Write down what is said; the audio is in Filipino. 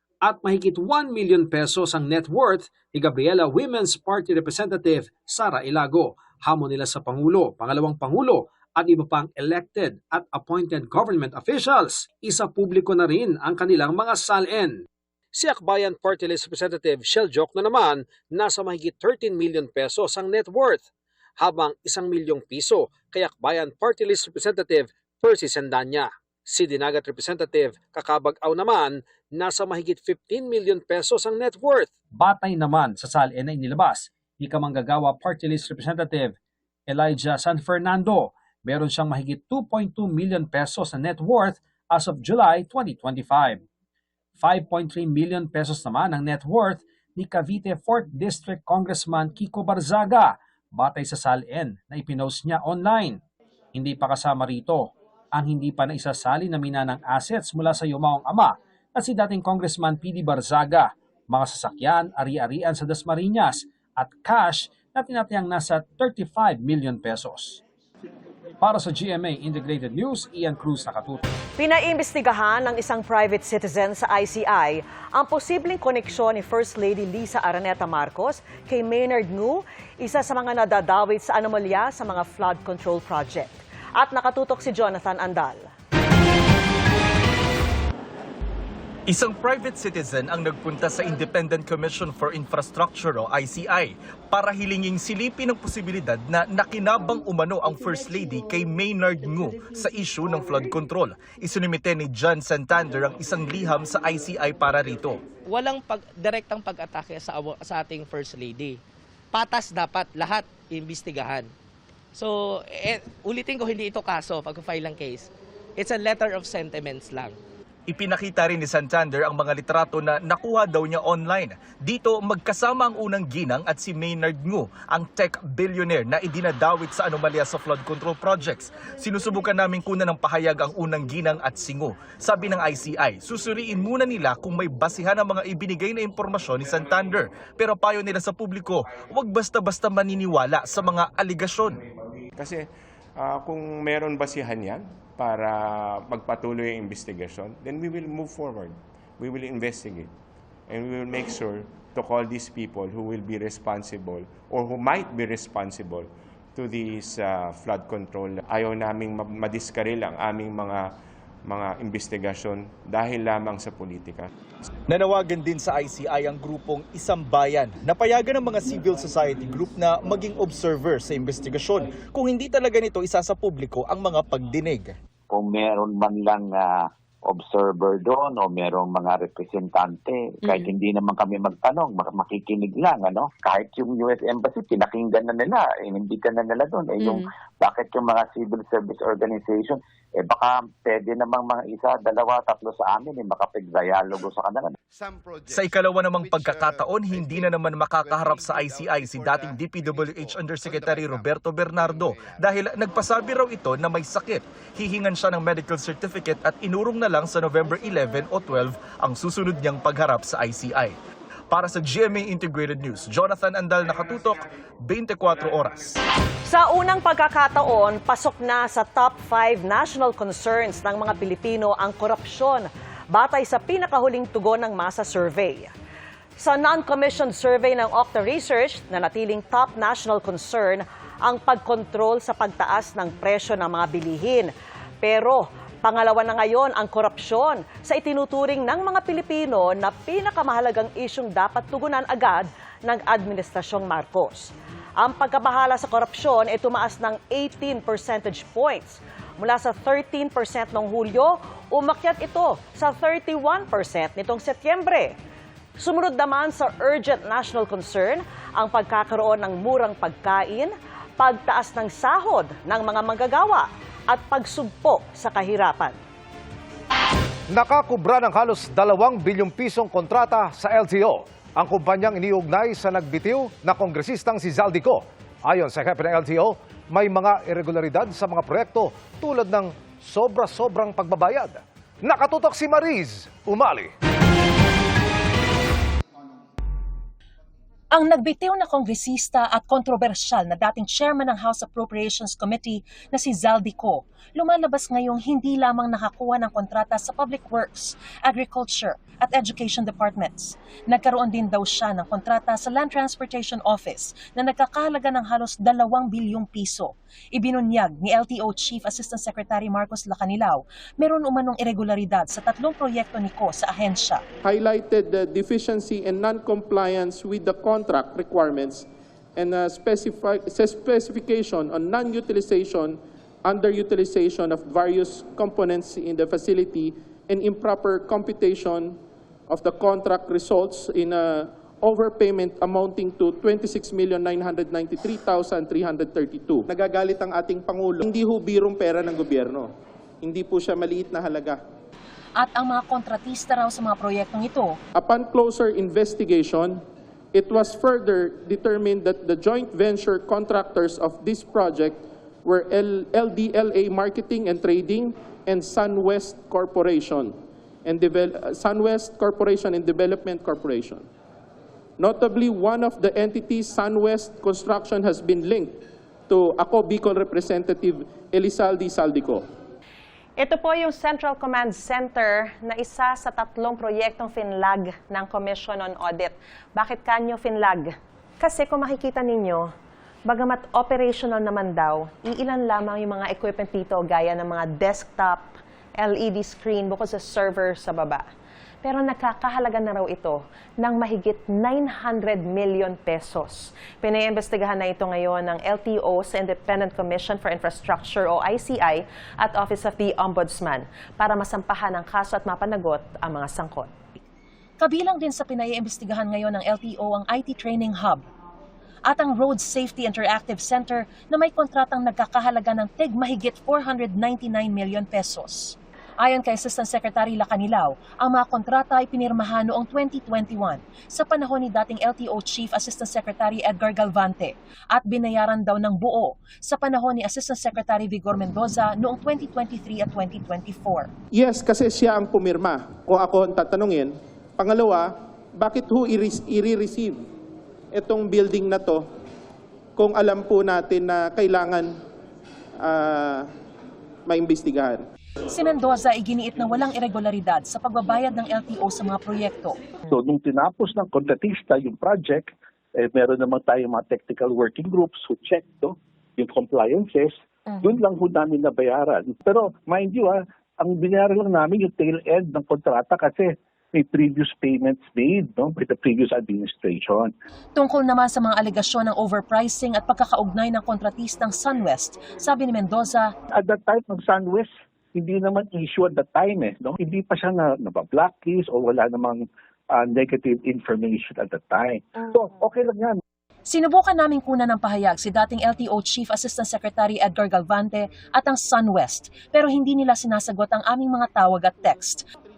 At mahigit 1 million pesos ang net worth ni Gabriela Women's Party Representative Sara Ilago. Hamon nila sa Pangulo, Pangalawang Pangulo at iba pang elected at appointed government officials. Isa publiko na rin ang kanilang mga SALN. Si Akbayan Party List Representative Shell Joke na naman, nasa mahigit 13 million pesos ang net worth, habang isang milyong piso kay Akbayan Party List Representative Percy Sendanya. Si Dinagat Representative Kakabag-aw naman, nasa mahigit 15 million pesos ang net worth. Batay naman sa SALN na inilabas, ni Kamanggagawa Party List Representative Elijah San Fernando, meron siyang mahigit 2.2 million pesos na net worth as of July 2025. 5.3 million pesos naman ang net worth ni Cavite 4th District Congressman Kiko Barzaga batay sa SALN na ipinost niya online. Hindi pa kasama rito ang hindi pa naisasali na mina ng assets mula sa yumaong ama na si dating Congressman P.D. Barzaga, mga sasakyan, ari-arian sa Dasmariñas at cash na tinatayang nasa 35 million pesos. Para sa GMA Integrated News, Ian Cruz nakatuto. Pinaimbestigahan ng isang private citizen sa ICI ang posibleng koneksyon ni First Lady Lisa Araneta Marcos kay Maynard Ngu, isa sa mga nadadawit sa anomalya sa mga flood control project. At nakatutok si Jonathan Andal. Isang private citizen ang nagpunta sa Independent Commission for Infrastructure o ICI para hilinging silipin ang posibilidad na nakinabang umano ang First Lady kay Maynard Ngu sa issue ng flood control. Isunimite ni John Santander ang isang liham sa ICI para rito. walang pag, direktang pag-atake sa, sa ating First Lady. Patas dapat lahat imbestigahan. So, eh, ulitin ko, hindi ito kaso pag-file ng case. It's a letter of sentiments lang. Ipinakita rin ni Santander ang mga litrato na nakuha daw niya online. Dito magkasama ang unang ginang at si Maynard Ngu, ang tech billionaire na idinadawit sa anomalya sa flood control projects. Sinusubukan namin kunan ng pahayag ang unang ginang at si Ngu. Sabi ng ICI, susuriin muna nila kung may basihan ang mga ibinigay na impormasyon ni Santander. Pero payo nila sa publiko, huwag basta-basta maniniwala sa mga aligasyon. Kasi ah, kung meron basihan yan para magpatuloy ang investigasyon, then we will move forward. We will investigate. And we will make sure to call these people who will be responsible or who might be responsible to this ah, flood control. Ayaw naming ma- madiskaril ang aming mga mga investigasyon dahil lamang sa politika. Nanawagan din sa ICI ang grupong Isang Bayan na payagan ng mga civil society group na maging observer sa investigasyon kung hindi talaga nito isa sa publiko ang mga pagdinig. kung meron man lang ah, observer doon o merong mga representante, kahit hindi naman kami magtanong, mak- makikinig lang, ano? Kahit yung US Embassy, pinakinggan na nila, inimbitan na nila doon. Eh, yung, bakit yung mga civil service organization, eh baka pwede namang mga isa, dalawa, tatlo sa amin, eh makapag-dialogo sa kanila. Sa ikalawa namang pagkakataon, hindi na naman makakaharap sa ICI si dating DPWH Undersecretary Roberto Bernardo dahil nagpasabi raw ito na may sakit. Hihingan siya ng medical certificate at inurong na lang sa November 11 o 12 ang susunod niyang pagharap sa ICI. Para sa GMA Integrated News, Jonathan Andal nakatutok, 24 oras. Sa unang pagkakataon, pasok na sa top 5 national concerns ng mga Pilipino ang korupsyon batay sa pinakahuling tugon ng masa survey. Sa non-commissioned survey ng Okta Research, na natiling top national concern ang pagkontrol sa pagtaas ng presyo ng mga bilihin. Pero pangalawa na ngayon ang korupsyon sa itinuturing ng mga Pilipino na pinakamahalagang isyong dapat tugunan agad ng Administrasyong Marcos. Ang pagkabahala sa korupsyon ay tumaas ng 18 percentage points. Mula sa 13% noong Hulyo, umakyat ito sa 31% nitong Setyembre. Sumunod naman sa urgent national concern ang pagkakaroon ng murang pagkain, pagtaas ng sahod ng mga manggagawa at pagsugpo sa kahirapan. Nakakubra ng halos 2 bilyong pisong kontrata sa LTO ang kumpanyang iniugnay sa nagbitiw na kongresistang si Zaldico. Ayon sa hepe ng LTO, may mga irregularidad sa mga proyekto tulad ng sobra-sobrang pagbabayad. Nakatutok si Mariz Umali. Ang nagbitiw na kongresista at kontrobersyal na dating chairman ng House Appropriations Committee na si Zaldico, lumalabas ngayong hindi lamang nakakuha ng kontrata sa Public Works, Agriculture at Education Departments. Nagkaroon din daw siya ng kontrata sa Land Transportation Office na nagkakahalaga ng halos 2 bilyong piso. Ibinunyag ni LTO Chief Assistant Secretary Marcos Lacanilao, meron umanong irregularidad sa tatlong proyekto niko sa ahensya. highlighted the deficiency and non-compliance with the contract requirements and a specifi- specification on non-utilization, underutilization of various components in the facility and improper computation of the contract results in a overpayment amounting to 26,993,332. Nagagalit ang ating Pangulo. Hindi ho birong pera ng gobyerno. Hindi po siya maliit na halaga. At ang mga kontratista raw sa mga proyektong ito Upon closer investigation, it was further determined that the joint venture contractors of this project were L- LDLA Marketing and Trading and SunWest Corporation and Devel- uh, SunWest Corporation and Development Corporation. Notably, one of the entities, SunWest Construction, has been linked to Ako Bicol Representative Elisaldi Saldico. Ito po yung Central Command Center na isa sa tatlong proyektong FINLAG ng Commission on Audit. Bakit kanyo FINLAG? Kasi kung makikita ninyo, bagamat operational naman daw, iilan lamang yung mga equipment dito gaya ng mga desktop, LED screen bukod sa server sa baba. Pero nakakahalaga na raw ito ng mahigit 900 million pesos. Pinaimbestigahan na ito ngayon ng LTO sa Independent Commission for Infrastructure o ICI at Office of the Ombudsman para masampahan ang kaso at mapanagot ang mga sangkot. Kabilang din sa pinaiimbestigahan ngayon ng LTO ang IT Training Hub at ang Road Safety Interactive Center na may kontratang nagkakahalaga ng tig mahigit 499 million pesos. Ayon kay Assistant Secretary Lacanilaw, ang mga kontrata ay pinirmahan noong 2021 sa panahon ni dating LTO Chief Assistant Secretary Edgar Galvante at binayaran daw ng buo sa panahon ni Assistant Secretary Vigor Mendoza noong 2023 at 2024. Yes, kasi siya ang pumirma. Kung ako ang tatanungin. Pangalawa, bakit ho i-receive itong building na to kung alam po natin na kailangan ah, maimbestigahan? Si Mendoza ay giniit na walang irregularidad sa pagbabayad ng LTO sa mga proyekto. So nung tinapos ng kontratista yung project, eh, meron naman tayong mga technical working groups who check to, yung compliances, yun lang ho namin nabayaran. Pero mind you, ah, ang binayaran lang namin yung tail end ng kontrata kasi may previous payments made no, by the previous administration. Tungkol naman sa mga alegasyon ng overpricing at pagkakaugnay ng kontratistang SunWest, sabi ni Mendoza, At that time ng SunWest, hindi naman issue at that time eh. No? Hindi pa siya na, nabablacklist o wala namang ah, negative information at that time. So, okay lang yan. Sinubukan namin kunan ng pahayag si dating LTO Chief Assistant Secretary Edgar Galvante at ang SunWest pero hindi nila sinasagot ang aming mga tawag at text.